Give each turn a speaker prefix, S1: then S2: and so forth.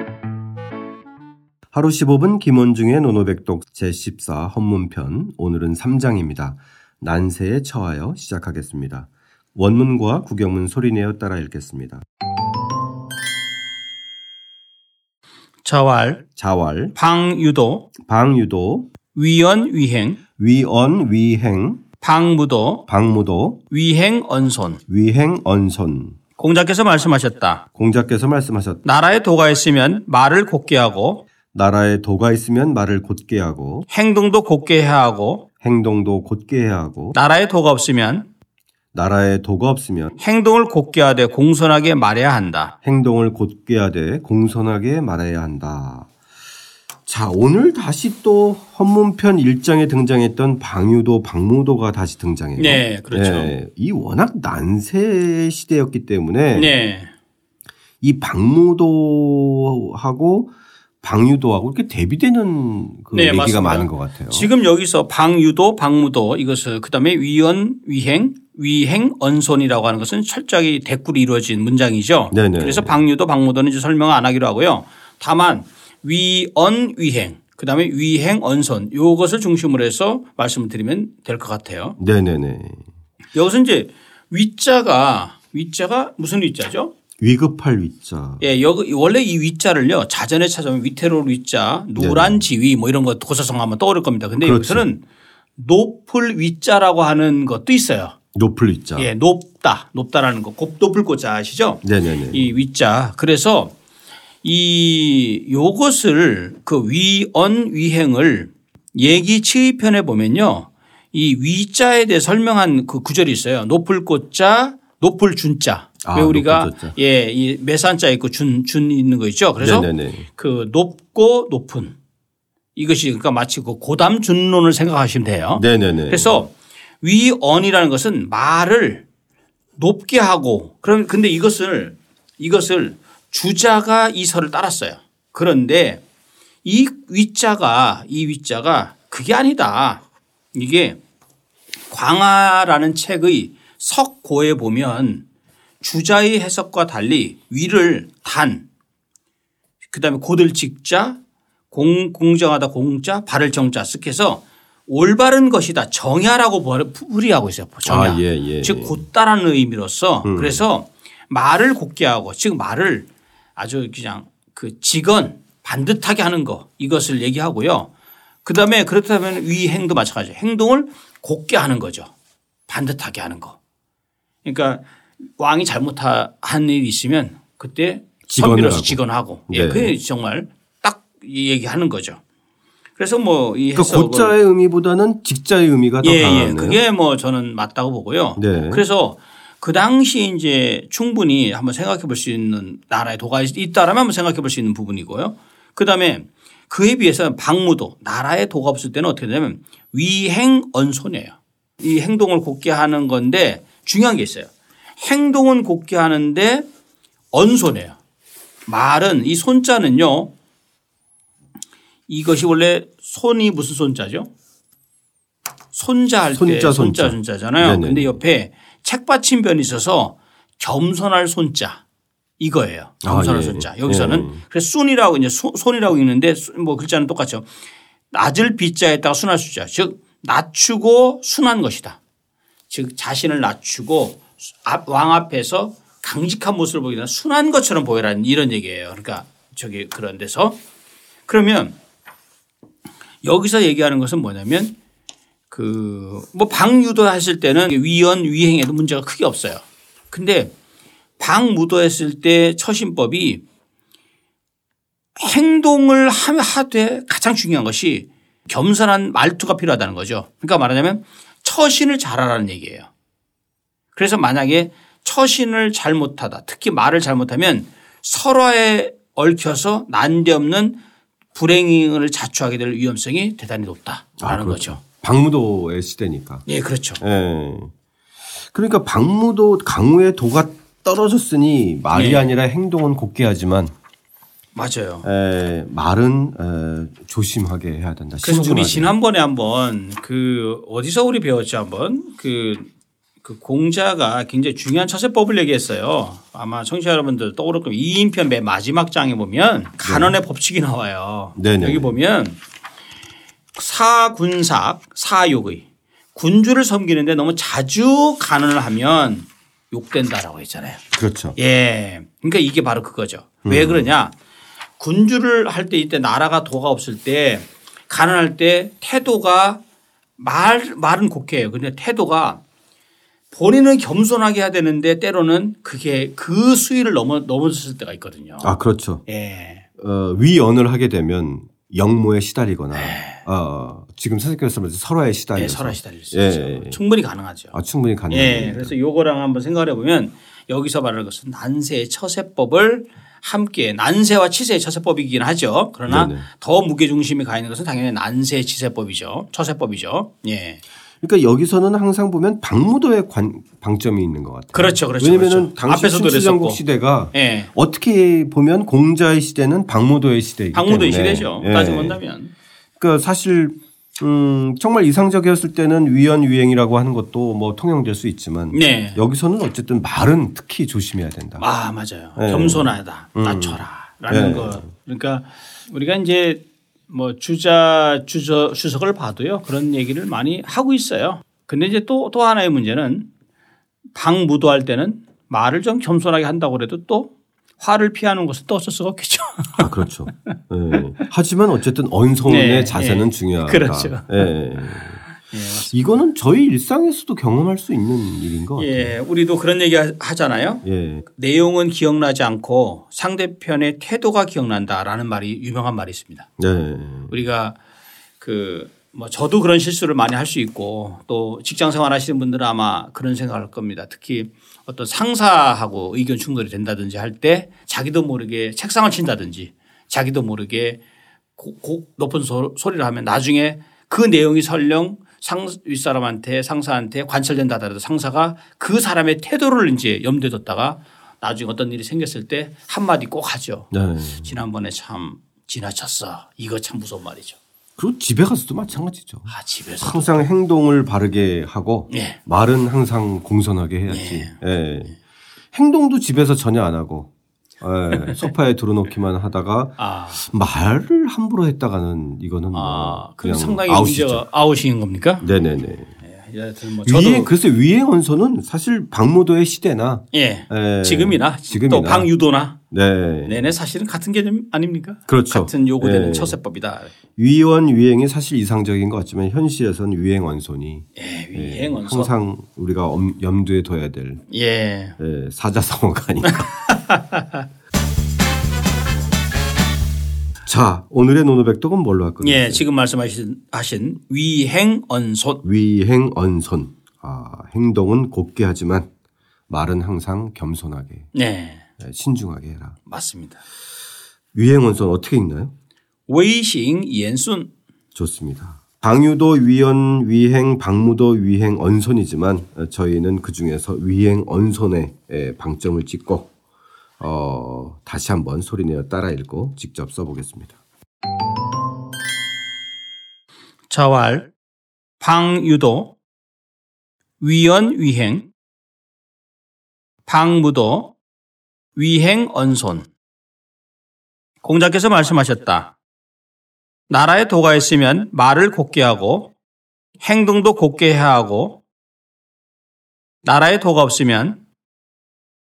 S1: 하루 15분 김원중의 노노백독 제14 헌문편 오늘은 3장입니다. 난세에 처하여 시작하겠습니다. 원문과 구경문 소리내어 따라 읽겠습니다.
S2: 자활,
S1: 자왈,
S2: 방유도,
S1: 방유도,
S2: 위언위행,
S1: 위언위행,
S2: 방무도,
S1: 방무도,
S2: 위행언손.
S1: 위행언손.
S2: 공자께서 말씀하셨다.
S1: 공자께서 말씀하셨다.
S2: 나라에 도가 있으면 말을 곱게 하고
S1: 나라에 도가 있으면 말을 곧게 하고
S2: 행동도 곱게 해야 하고
S1: 행동도 곧게 해야 하고
S2: 나라에 도가 없으면
S1: 나라에 도가 없으면
S2: 행동을 곱게 하되 공손하게 말해야 한다.
S1: 행동을 곧게 하되 공손하게 말해야 한다. 자, 오늘 다시 또 헌문편 1장에 등장했던 방유도, 박무도가 다시 등장해요.
S2: 네, 그렇죠.
S1: 네, 이 워낙 난세 시대였기 때문에
S2: 네.
S1: 이 박무도하고 방유도하고 이렇게 대비되는 그
S2: 네,
S1: 얘기가
S2: 맞습니다.
S1: 많은 것 같아요.
S2: 지금 여기서 방유도, 방무도 이것을 그다음에 위언, 위행, 위행, 언손이라고 하는 것은 철저하게 대꾸로 이루어진 문장이죠.
S1: 네네.
S2: 그래서 방유도, 방무도는 이제 설명을 안 하기로 하고요. 다만 위언, 위행, 그다음에 위행, 언손 이것을 중심으로 해서 말씀을 드리면 될 것 같아요.
S1: 네네네.
S2: 여기서 이제 위자가 위자가 무슨 위자죠?
S1: 위급할 위자.
S2: 예, 여기 원래 이 위자를요 자전에 찾아보면 위태로울 위자, 노란 지위 뭐 이런 거 도서성 하면 떠오를 겁니다. 근데
S1: 그렇죠.
S2: 여기서는 높을 위자라고 하는 것도 있어요.
S1: 높을 위자.
S2: 예, 높다, 높다라는 거, 곱- 높을 고자 아시죠?
S1: 네네네.
S2: 이 위자. 그래서 이 요것을 그 위언 위행을 얘기 치의편에 보면요. 이 위자에 대해 설명한 그 구절이 있어요. 높을 꽃자, 높을 준자.
S1: 아,
S2: 왜 우리가
S1: 높을 곶자.
S2: 예, 이 매산자 있고 준, 준 있는 거 있죠. 그래서
S1: 네네네.
S2: 그 높고 높은 이것이 그러니까 마치 그 고담 준론을 생각하시면 돼요.
S1: 네네네.
S2: 그래서 위언이라는 것은 말을 높게 하고 그럼 근데 이것을 이것을 주자가 이 설을 따랐어요. 그런데 이 위자가 이 위자가 그게 아니다. 이게 광하라는 책의 석고에 보면 주자의 해석과 달리 위를 단 그다음에 고들 직자 공 공정하다 공자 발을 정자 쓱해서 올바른 것이다 정야라고 번- 풀이하고 있어요. 정야.
S1: 아, 예, 음. 예.
S2: 즉 곧다라는 의미로서 그래서 말을 곱게 하고 즉 말을 아주 그냥 그 직언 반듯하게 하는 거 이것을 얘기하고요. 그다음에 그렇다면 위행도 마찬가지예요. 행동을 곱게 하는 거죠. 반듯하게 하는 거. 그러니까 왕이 잘못한 일이 있으면 그때
S1: 직언을
S2: 선비로서
S1: 하고.
S2: 직언하고 예,
S1: 네.
S2: 그게 정말 딱 얘기하는 거죠. 그래서 뭐 이
S1: 그러니까
S2: 해석을
S1: 곧자의 의미보다는 직자의 의미가 더
S2: 예,
S1: 강하네요.
S2: 예. 그게 뭐 저는 맞다고 보고요.
S1: 네.
S2: 그래서 그 당시 이제 충분히 한번 생각해 볼 수 있는 나라의 도가 있다라면 한번 생각해 볼 수 있는 부분이고요. 그 다음에 그에 비해서 박무도 나라의 도가 없을 때는 어떻게 되냐면 위행언손이에요. 이 행동을 곱게 하는 건데 중요한 게 있어요. 행동은 곱게 하는데 언손이에요. 말은 이 손자는요. 이것이 원래 손이 무슨 손자죠? 손자 할 때
S1: 손자,
S2: 손자,
S1: 손자.
S2: 손자 손자잖아요.
S1: 네네.
S2: 근데 옆에 책받침변이 있어서 겸손할 손자 이거예요.
S1: 아,
S2: 겸손할
S1: 예.
S2: 손자. 여기서는 그래서 순이라고 이제 소- 손이라고 읽는데 순- 뭐 글자는 똑같죠. 낮을 비자에다가 순할 수자. 즉 낮추고 순한 것이다. 즉 자신을 낮추고 앞- 왕 앞에서 강직한 모습을 보이나 순한 것처럼 보이라는 이런 얘기예요. 그러니까 저기 그런 데서 그러면 여기서 얘기하는 것은 뭐냐면 그 뭐 방유도 했을 때는 위헌 위행에도 문제가 크게 없어요. 근데 방무도 했을 때 처신법이 행동을 하- 하되 가장 중요한 것이 겸손한 말투가 필요하다는 거죠. 그러니까 말하자면 처신을 잘하라는 얘기예요. 그래서 만약에 처신을 잘못하다 특히 말을 잘못하면 설화에 얽혀서 난데없는 불행을 자초하게 될 위험성이 대단히 높다라는 거죠.
S1: 박무도의 시대니까.
S2: 예, 그렇죠.
S1: 예. 그러니까 박무도 강우의 도가 떨어졌으니 말이
S2: 예.
S1: 아니라 행동은 곱게 하지만
S2: 맞아요.
S1: 에, 말은 에, 조심하게 해야
S2: 그
S1: 된다.
S2: 그래서 우리
S1: 신중하게.
S2: 지난번에 한번 그 어디서 우리 배웠지 한번 그 그 공자가 굉장히 중요한 처세법을 얘기했어요. 아마 청취자 여러분들 떠오를 겁니다. 2인편 맨 마지막 장에 보면 간언의 법칙이 나와요.
S1: 네. 네네.
S2: 여기 보면 사군삭 사욕의 군주를 섬기는데 너무 자주 간언을 하면 욕된다라고 했잖아요.
S1: 그렇죠.
S2: 예. 그러니까 이게 바로 그거죠.
S1: 음.
S2: 왜 그러냐. 군주를 할 때 이때 나라가 도가 없을 때 가난할 때 태도가 말, 말은 곡해요. 근데 태도가 본인은 겸손하게 해야 되는데 때로는 그게 그 수위를 넘어, 넘어졌을 때가 있거든요.
S1: 아 그렇죠.
S2: 예.
S1: 어, 위언을 하게 되면 영모에 시달리거나 어, 지금 선생님께서 말씀 서로에 시달려.
S2: 예, 설화 시달릴 수
S1: 예,
S2: 있죠.
S1: 예, 예.
S2: 충분히 가능하죠.
S1: 아 충분히 가능.
S2: 예.
S1: 예.
S2: 그래서 요거랑 한번 생각을 해보면 여기서 말하는 것은 난세의 처세법을 함께 난세와 치세의 처세법이긴 하죠. 그러나
S1: 네네.
S2: 더 무게중심이 가 있는 것은 당연히 난세 치세법이죠. 처세법이죠. 예.
S1: 그러니까 여기서는 항상 보면 박무도의 관, 방점이 있는 것 같아요.
S2: 그렇죠, 그렇죠,
S1: 왜냐하면
S2: 그렇죠.
S1: 당시
S2: 앞에서도
S1: 신치전국
S2: 그랬었고.
S1: 시대가
S2: 예.
S1: 어떻게 보면 공자의 시대는 박무도의 시대이기
S2: 방무도의
S1: 때문에.
S2: 시대죠.
S1: 예.
S2: 따지고 본다면.
S1: 그러니까 사실 음, 정말 이상적이었을 때는 위헌 유행이라고 하는 것도 뭐 통용될 수 있지만
S2: 네.
S1: 여기서는 어쨌든 말은 특히 조심해야 된다.
S2: 아, 맞아요.
S1: 예.
S2: 겸손하다. 낮춰라. 라는
S1: 예.
S2: 거. 그러니까 우리가 이제 뭐 주자 주저, 주석을 봐도요. 그런 얘기를 많이 하고 있어요. 근데 이제 또 또 하나의 문제는 당 무도할 때는 말을 좀 겸손하게 한다고 해도 또 화를 피하는 것은 또 어쩔 수가 없겠죠.
S1: 아, 그렇죠. 예. 하지만 어쨌든 언성의
S2: 네,
S1: 자세는
S2: 예.
S1: 중요하다.
S2: 그렇죠.
S1: 예. 이거는 저희 일상에서도 경험할 수 있는 일인 것 같아요.
S2: 예, 우리도 그런 얘기 하- 하잖아요.
S1: 예.
S2: 내용은 기억나지 않고 상대편의 태도가 기억난다라는 말이 유명한 말이 있습니다.
S1: 네.
S2: 음. 우리가 그 뭐 저도 그런 실수를 많이 할 수 있고 또 직장 생활 하시는 분들은 아마 그런 생각할 겁니다. 특히 어떤 상사하고 의견 충돌이 된다든지 할 때 자기도 모르게 책상을 친다든지 자기도 모르게 고, 고 높은 소, 소리를 하면 나중에 그 내용이 설령 상 윗사람한테 상사한테 관철된다 하더라도 상사가 그 사람의 태도를 이제 염두에 뒀다가 나중에 어떤 일이 생겼을 때 한마디 꼭 하죠.
S1: 네.
S2: 지난번에 참 지나쳤어. 이거 참 무서운 말이죠.
S1: 그리고 집에 가서도 마찬가지죠.
S2: 아 집에서
S1: 항상 행동을 바르게 하고
S2: 예.
S1: 말은 항상 공손하게 해야지. 예. 행동도 집에서 전혀 안 하고 예. 소파에 들어놓기만 하다가
S2: 아,
S1: 말을 함부로 했다가는 이거는 뭐
S2: 아, 그
S1: 그냥
S2: 상당히
S1: 아웃이죠.
S2: 문제가 아웃인 겁니까?
S1: 네네네.
S2: 예, 여하튼 뭐
S1: 위에
S2: 저도
S1: 그래서 위의 언서는 사실 박무도의 시대나
S2: 예,
S1: 예.
S2: 지금이나,
S1: 지금이나.
S2: 또 방유도나
S1: 네.
S2: 내내 사실은 같은 개념 아닙니까?
S1: 그렇죠.
S2: 같은 요구되는
S1: 예.
S2: 처세법이다.
S1: 위원 위행이 사실 이상적인 것 같지만 현실에선 위행 언손이
S2: 예,
S1: 예,
S2: 위행원서.
S1: 항상 우리가 엄- 염두에 둬야 될
S2: 예.
S1: 예, 사자성어가 아닌가. 자, 오늘의 노노백독은 뭘로 할 건가요?
S2: 예, 지금 말씀하신 하신 위행언손.
S1: 위행 언손. 아, 행동은 곱게 하지만 말은 항상 겸손하게
S2: 네,
S1: 예, 신중하게 해라.
S2: 맞습니다.
S1: 위행 언손 어떻게 읽나요?
S2: 웨이싱 옌순.
S1: 좋습니다. 방유도 위원 위행 박무도 위행 언손이지만 어, 저희는 그 중에서 위행 언손에 예, 방점을 찍고 어, 다시 한번 소리내어 따라 읽고 직접 써보겠습니다.
S2: 자왈 방유도 위연 위행 방무도 위행 언손 공자께서 말씀하셨다. 나라에 도가 있으면 말을 곱게 하고 행동도 곱게 해야 하고 나라에 도가 없으면